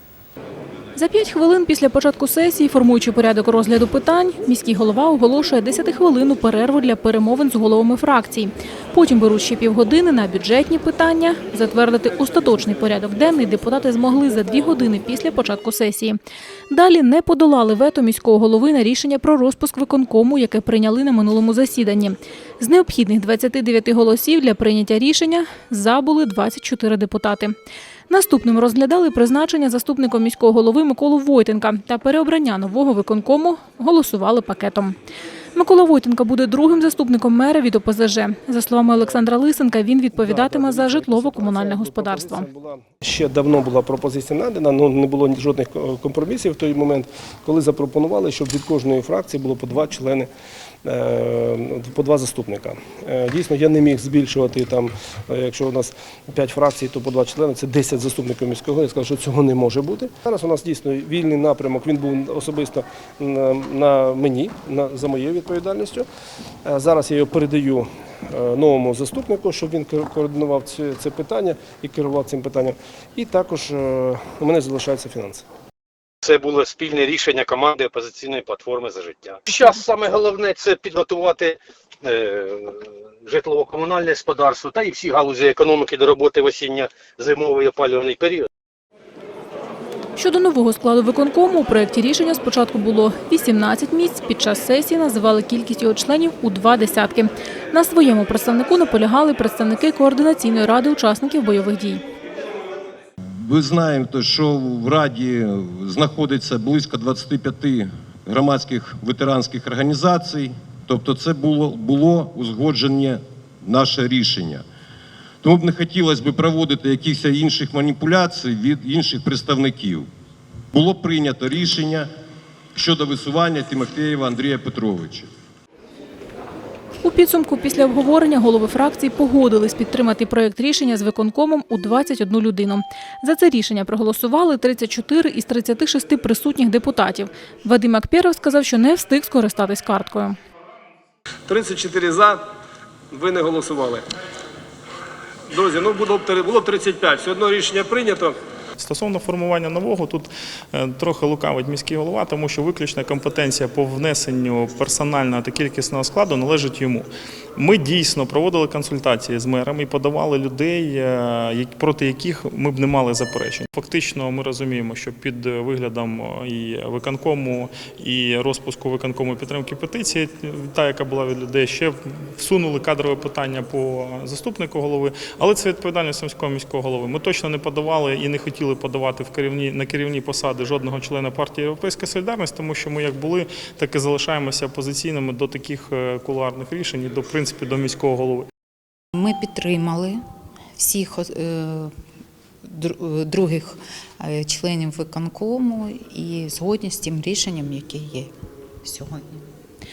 За п'ять хвилин після початку сесії, формуючи порядок розгляду питань, міський голова оголошує 10-хвилинну перерву для перемовин з головами фракцій. Потім беруть ще півгодини на бюджетні питання. Затвердити остаточний порядок денний депутати змогли за дві години після початку сесії. Далі не подолали вето міського голови на рішення про розпуск виконкому, яке прийняли на минулому засіданні. З необхідних 29 голосів для прийняття рішення за були 24 депутати. Наступним розглядали призначення заступником міського голови Миколу Войтенка та переобрання нового виконкому голосували пакетом. Микола Войтенка буде другим заступником мера від ОПЗЖ. За словами Олександра Лисенка, він відповідатиме за житлово-комунальне господарство. Ще давно була пропозиція надана, але не було жодних компромісів в той момент, коли запропонували, щоб від кожної фракції було по два члени, по два заступника. Е, Дійсно, я не міг збільшувати там, е, якщо у нас п'ять фракцій, то по два члени, це 10 заступників міського. Я сказав, що цього не може бути. Зараз у нас дійсно вільний напрямок, він був особисто на, мені, за моєю відповідальністю. Е, Зараз я його передаю е, новому заступнику, щоб він координував це, питання і керував цим питанням. І також е, у мене залишаються фінанси. Це було спільне рішення команди опозиційної платформи за життя. Зараз саме головне це підготувати е, житлово-комунальне господарство та і всі галузі економіки до роботи в осінньо-зимовий опалювальний період. Щодо нового складу виконкому, у проєкті рішення спочатку було 18 місць. Під час сесії називали кількість його членів у два десятки. На своєму представнику наполягали представники координаційної ради учасників бойових дій. Ви знаєте, що в Раді знаходиться близько 25 громадських ветеранських організацій. Тобто, це було, було узгодження наше рішення. Тому б не хотілося б проводити якихось інших маніпуляцій від інших представників. Було прийнято рішення щодо висування Тимофєєва Андрія Петровича. У підсумку після обговорення голови фракцій погодились підтримати проєкт рішення з виконкомом у 21 людину. За це рішення проголосували 34 із 36 присутніх депутатів. Вадим Акпєров сказав, що не встиг скористатись карткою. 34 за, ви не голосували. Друзі, ну було б 35. Все одно рішення прийнято. Стосовно формування нового, тут е, трохи лукавить міський голова, тому що виключна компетенція по внесенню персонального та кількісного складу належить йому. Ми дійсно проводили консультації з мерами і подавали людей, е, проти яких ми б не мали заперечень. Фактично, ми розуміємо, що під виглядом е, і виконкому, і розпуску виконкому підтримки петиції, та яка була від людей, ще всунули кадрове питання по заступнику голови, але це відповідальність міського міського голови. Ми точно не подавали і не хотіли подавати в керівні на керівні посади жодного члена партії Європейська Солідарність, тому що ми як були, так і залишаємося опозиційними до таких е, кулуарних рішень, і до в принципі до міського голови. Ми підтримали всіх е, других е, членів виконкому і згодні з тим рішенням, яке є сьогодні.